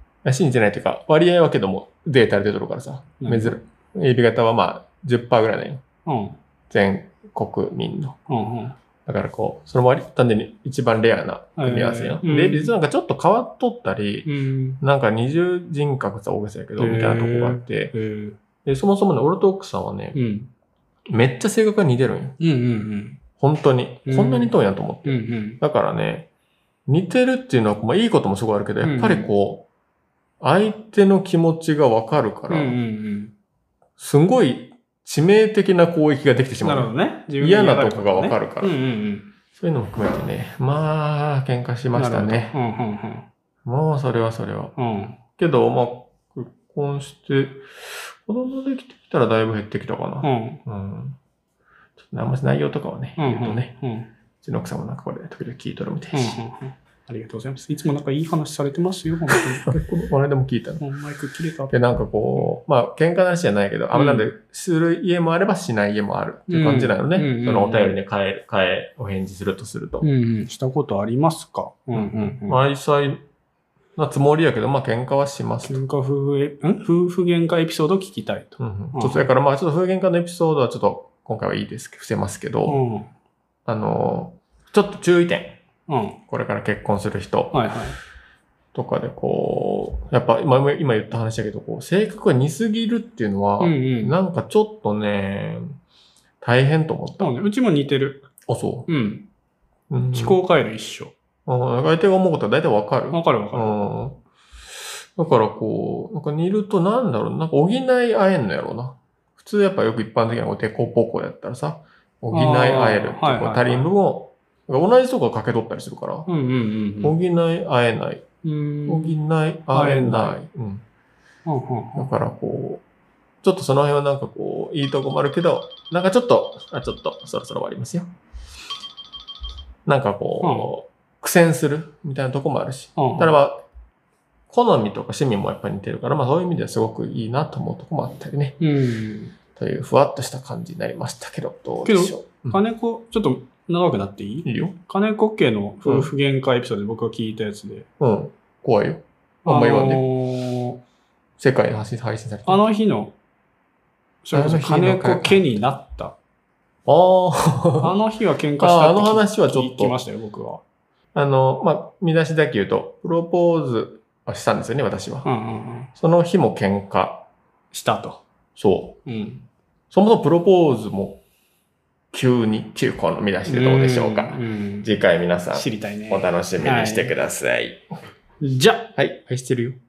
や信じてないというか、割合はけども、データで出とるからさ。うん珍、AB 型はまあ、10%ぐらいなんよ。うん。全国民の。うんうん。だからこう、その割り、単純に一番レアな組み合わせや。えーうんで、実はなんかちょっと変わっとったり、うん。なんか二重人格さ大げさやけど、えーみたいなとこがあって、えー、で、そもそもね、俺と奥さんはねう、ん。めっちゃ性格が似てるんよ。うんうん本当に。うんこんなに似とんやと思って。うん。うんうん。だからね、似てるっていうのは、まあいいこともすごいあるけど、やっぱりこう、相手の気持ちがわかるかうんうら、んすごい致命的な攻撃ができてしうん。なるほまどう。ね。自分嫌なとこがわかるるかうらん。うんそういうのも含めてね、まあ、喧嘩しうん。ましたね。なるほど。うまあ、それはそれは。んうんうん。うん。けど、まあ、結婚して、子供できてきたらだいぶ減ってきたかうな。ん。うん。ちょっとね、あんまし内容とかはね、うん言うとね、うんうんうちの奥さんもなんかこれ、時々聞いとるみたういんし。うん。ありがとうございます。いつもなんかいい話されてますよ、本当結構、この間も聞いたの。に。もうマイク切れた。で、なんかこう、まあ、喧嘩なしじゃないけど、あ、うんなんで、する家もあればしない家もあるっていう感じなのね。うんうんうんそのお便りで変え、変え、お返事するとすると。うんうん。したことありますかうんうんうん。愛妻なつもりやけど、まあ、喧嘩はしますと。喧嘩夫婦え、ん夫婦喧嘩エピソードを聞きたいと。うんううんん、そうだからまあちょっと風喧嘩のエピソードはちょっと今回はいいですけど、伏せますけど、うん。あのー、ちょっと注意点。うん。これから結婚する人はいはい。とかでこう、やっぱ今も今言った話だけど、こう、性格が似すぎるっていうのは、うんうん。なんかちょっとね、大変と思った。そうね、うちも似てる。あ、そうん。う。うん思。考回路一緒。うん相手が思うことは大体わかる。わかるわうかる。ん。だからこう、なんか似るとなんだろう、なんか補い合えんのやろうな。普通やっぱよく一般的なこうデコポコやったらさ、補い合えるってあーはいいうはいこはうい足りん分を、同じとこはかけ取ったりするから、うんうんうん補い合えない、うん。補うん。い合えない。うん。うんだからこう、ちょっとその辺はなんかこう、いいとこもあるけど、なんかちょっと、あ、ちょっと、そろそろ終わりますよ。なんかこう、苦戦するみたいなとこもあるし。うんうん。ただまあ、好みとか趣味もやっぱり似てるから、まあそういう意味ではすごくいいなと思うとこもあったりね。うん。というふわっとした感じになりましたけど、どうでしょう。うん金子、ちょっと長くなっていいいいよ。金子家の夫婦喧嘩エピソードで僕が聞いたやつで。うん。怖いよ。あんま言わんで。あのー世界に発信配信されてる。あの日の、それこそ金あの日子の家になった。ああの日は喧嘩したあ、あのって話はちょ聞っきとま、したよ、僕は。あの、まあ、見出しだけ言うと、プロポーズはしたんですよね、私は。うんうんうん。その日も喧嘩。したと。そう。うん。そもそもプロポーズも、急に、急この見出しでどうでしょうかん。ん次回皆さん、知りたいね。お楽しみにしてください。じゃはい、愛してるよ。